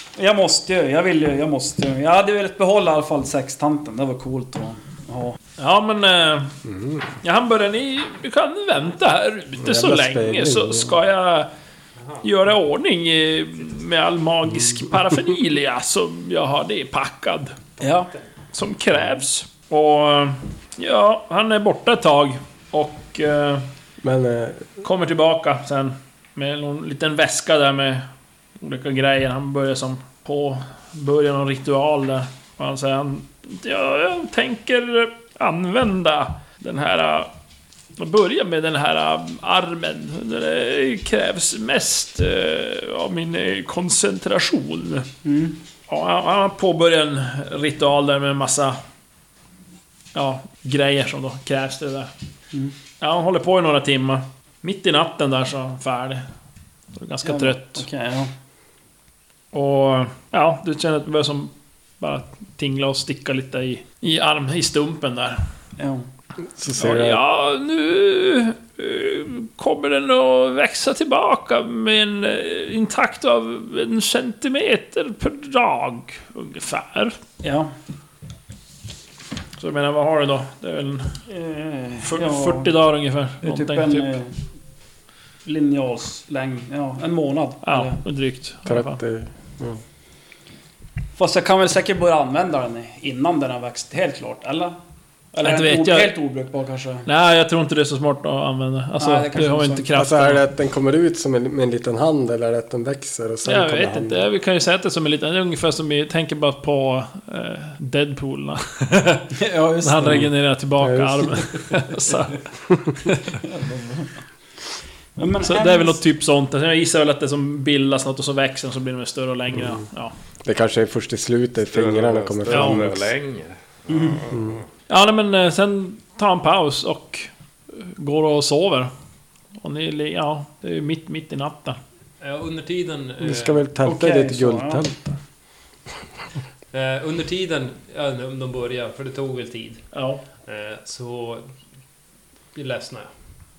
Jag måste ju, jag vill ju, jag måste ju. Jag hade velat behålla i alla fall sextanten, det var coolt att ha. Ja men... eh, Ja, han börjar ni vi kan vänta här ute så Jävla länge spegling. så ska jag göra i ordning eh, med all magisk paraffernilia som jag har det packad. Ja. Som krävs. Och... eh, Ja, han är borta ett tag. Och... eh, Men eh, Kommer tillbaka sen med någon liten väska där med olika grejer. Han börjar som på början av ritual där. Och han säger han, ja, jag tänker använda den här eh, Man börjar med den här um, armen. Det krävs mest eh, av min eh, koncentration. Mm. Ja, han- han påbörjar en ritual där med en massa... Ja, grejer som då krävs det där. Mm. Ja, han håller på i några timmar. Mitt i natten där så är han färdig. Då är han Ganska Ja, trött. Okej, ja. Och ja, du känner att det börjar som bara tingla och sticka lite i, i arm, i stumpen där. ja. Så Ja, ser Eh. jag ja, nu eh, kommer den att växa tillbaka med en eh, intakt av en centimeter per dag ungefär. Ja. Så jag menar, vad har du då? Det är väl en Eh, fyr- ja. 40 dagar ungefär. Det är typ någonting, en eh, linjalslängd. Ja, en månad. Ja, Eller- drygt. i alla fall. 30. Fast jag kan väl säkert börja använda den innan den har växt helt klart, eller? Eller Inte är den vet o- jag. helt obrukbar kanske? Nej, jag tror inte det är så smart att använda. Alltså, Nej, det kanske du har inte ju är inte så. kraft. Alltså är det att den kommer ut som en, med en liten hand eller är det att den växer och sen jag kommer vet handen? inte, vi kan ju säga att det är som en liten... Det är ungefär som vi tänker bara på eh, Deadpool. när- ja, just När han regenererar tillbaka Ja, armen. så Ja, men så en- det är väl något typ sånt. Alltså, Jag gissar väl att det som bildas något och så växer den så blir den väl större och längre. Ja. Det kanske är först i slutet fingrarna kommer fram. Större och längre. ja, nej, men eh, sen tar han paus och eh, går och sover. Och ni, li- ja, det är ju mitt, mitt i natten. Eh, Under tiden... eh, Vi ska väl tälta Okej, i ditt så, ja. guldtält. eh, Under tiden, ja, när de började, för det tog väl tid, Ja. eh, så ledsnar jag.